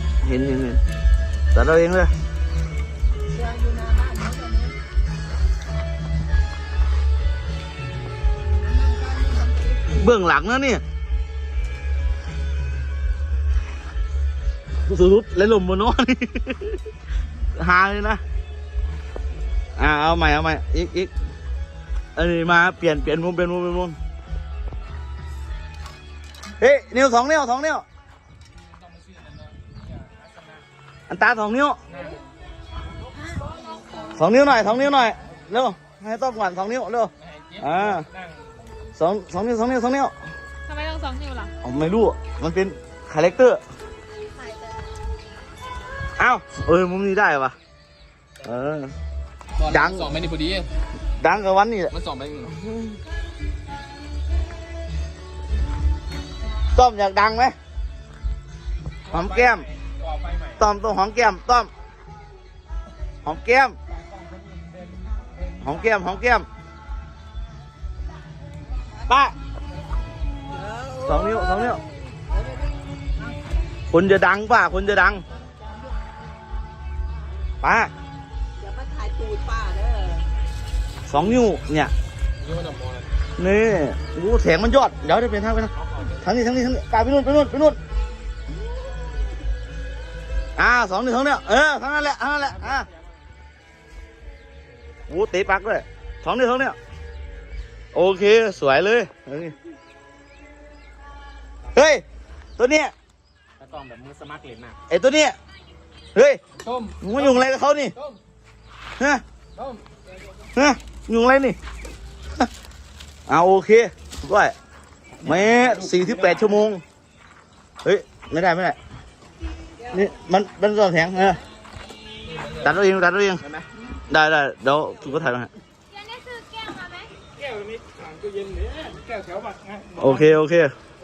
เห็นเห็นเห็นตัดเราเองเลยเบื้องหลังนะเนี่ยสุดๆเลยลมบนน้นฮาเลยนะ อ่าเอาใหม่เอาใหม่อีกอีกเอันนี้มาเปลี่ยนเปลี่ยนมุมเปลี่ยนมุมเปลี่ยนมุมเฮ้ยนิ้วสองนิ้วสองนิ้ว อันตาสองนิ้วสองนิ้วหน่อยสองนิ้วหน่อยเร็วให้ต้อมก่อนสองนิ้วเร็วอ่าสองสองนิ้วสองนิ้วสองนิ้วทำไมต้องสองนิ้วล่ะอ๋อไม่รู้มันเป็นคาแรคเตอร์เอ้าเออมุมนี้ได้ปะเออดังสองไม่ได้พอดี ดังกับวันนี้แหละมันสองไปต้อมอยากดังไหมหอมแก้ม ต้อมต้องหอมแก้มต้อมหอมแก้มหอมแก้มหอมแก้มป้าสองนิ้วสองนิ้วคนจะดังป้าคนจะดังป้าอย่ามาถ่ายตูดป้าเด้อสองนิ้วเนี่ยยี่ห้อหนมอนะนี่กูแสงมันยอดเดี๋ยวจะเปลี่ยนทางไปนะทางนี้ทางนี้ทางนี้กลายไปนู่นไปนู่นไปนู่น อ่าสองนิ้วสองนิ้วเออทางนั้นแหละทางนั้นแหละอ่าโอ้เตะปักเลยสองนิ้วสองนิ้วโอเคสวยเลยเฮ้ยเฮ้ยตัวเนี้ยแล้วต้องแบบมือสมัครเล่นนะไอตัวเนี้ยเฮ้ยต้มมึงมายุ่งอะไรกับเขานี่ต้มฮะต้มฮะยุ่งอะไรนี่เอาโอเคด้วยแม่สี่สิบแปดชั่วโมงเฮ้ยไม่ได้ไม่ได้ นี่มันมันสอนแข็งเออตัดเราเองตัดเราเองใช่ไหมได้ได้เดี๋ยวทุกคนถ่ายมาให้เดี๋ยวนี้ซื้อแก้วมาไหมแก้วมีถังตู้เย็นเนี่ยแก้วแถวบักไงโอเค โอเค